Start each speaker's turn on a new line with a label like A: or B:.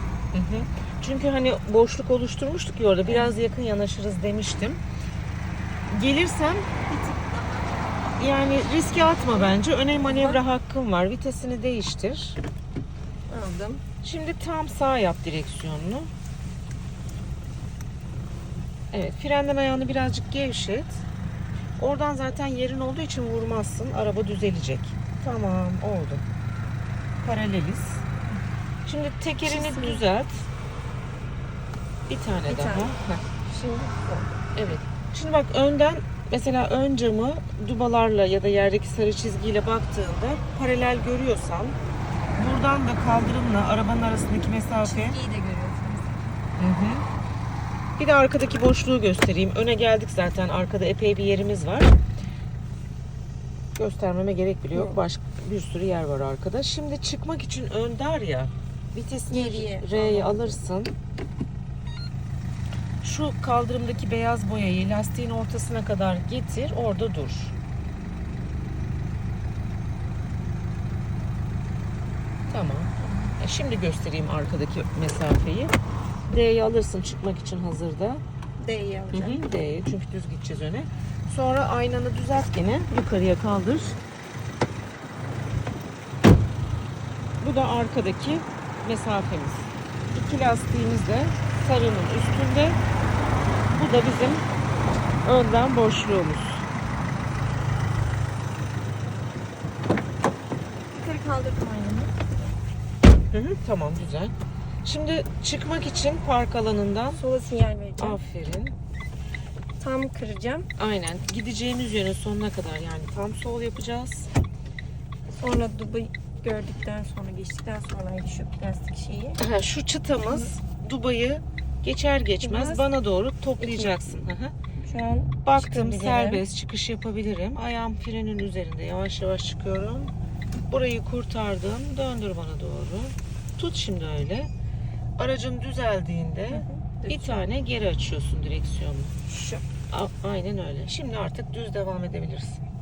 A: Hı hı. Çünkü hani boşluk oluşturmuştuk ya orada biraz yakın yanaşırız demiştim. Gelirsem yani riske atma bence. Öne manevra hakkın var. Vitesini değiştir.
B: Aldım.
A: Şimdi tam sağ yap direksiyonunu. Evet, frenden ayağını birazcık gevşet. Oradan zaten yerin olduğu için vurmazsın. Araba düzelecek. Tamam, oldu. Paraleliz. Şimdi tekerini
B: Çizgi.
A: düzelt. Bir tane
B: Bir
A: daha.
B: tane.
A: Heh.
B: Şimdi
A: Evet. Şimdi bak önden mesela ön camı dubalarla ya da yerdeki sarı çizgiyle baktığında paralel görüyorsan buradan da kaldırımla arabanın arasındaki mesafe.
B: çizgiyi de görüyorsunuz.
A: Hı hı. Bir de arkadaki boşluğu göstereyim. Öne geldik zaten. Arkada epey bir yerimiz var. Göstermeme gerek bile yok. Başka bir sürü yer var arkada. Şimdi çıkmak için önder ya. Vitesini
B: Geriye
A: R'ye alırsın. Şu kaldırımdaki beyaz boyayı lastiğin ortasına kadar getir. Orada dur. Tamam. E şimdi göstereyim arkadaki mesafeyi. D'yi alırsın çıkmak için hazırda.
B: D'yi alacağım.
A: hı, D'yi çünkü düz gideceğiz öne. Sonra aynanı düzelt gene yukarıya kaldır. Bu da arkadaki mesafemiz. İki lastiğimiz de sarının üstünde. Bu da bizim önden boşluğumuz.
B: Yukarı kaldırdım aynamı.
A: Hı hı, tamam güzel. Şimdi çıkmak için park alanından
B: Sola sinyal vereceğim.
A: aferin.
B: Tam kıracağım.
A: Aynen gideceğimiz yönün sonuna kadar yani tam sol yapacağız.
B: Sonra dubu gördükten sonra geçtikten sonra şu plastik şeyi.
A: Ha, şu çıtamız Dubai'yi geçer geçmez
B: Biraz
A: bana doğru toplayacaksın. Hı.
B: Şu an
A: Baktım serbest çıkış yapabilirim. Ayağım frenin üzerinde yavaş yavaş çıkıyorum. Burayı kurtardım. Döndür bana doğru. Tut şimdi öyle. Aracın düzeldiğinde. Bir tane geri açıyorsun direksiyonu.
B: Şu.
A: A- Aynen öyle. Şimdi artık düz devam edebilirsin.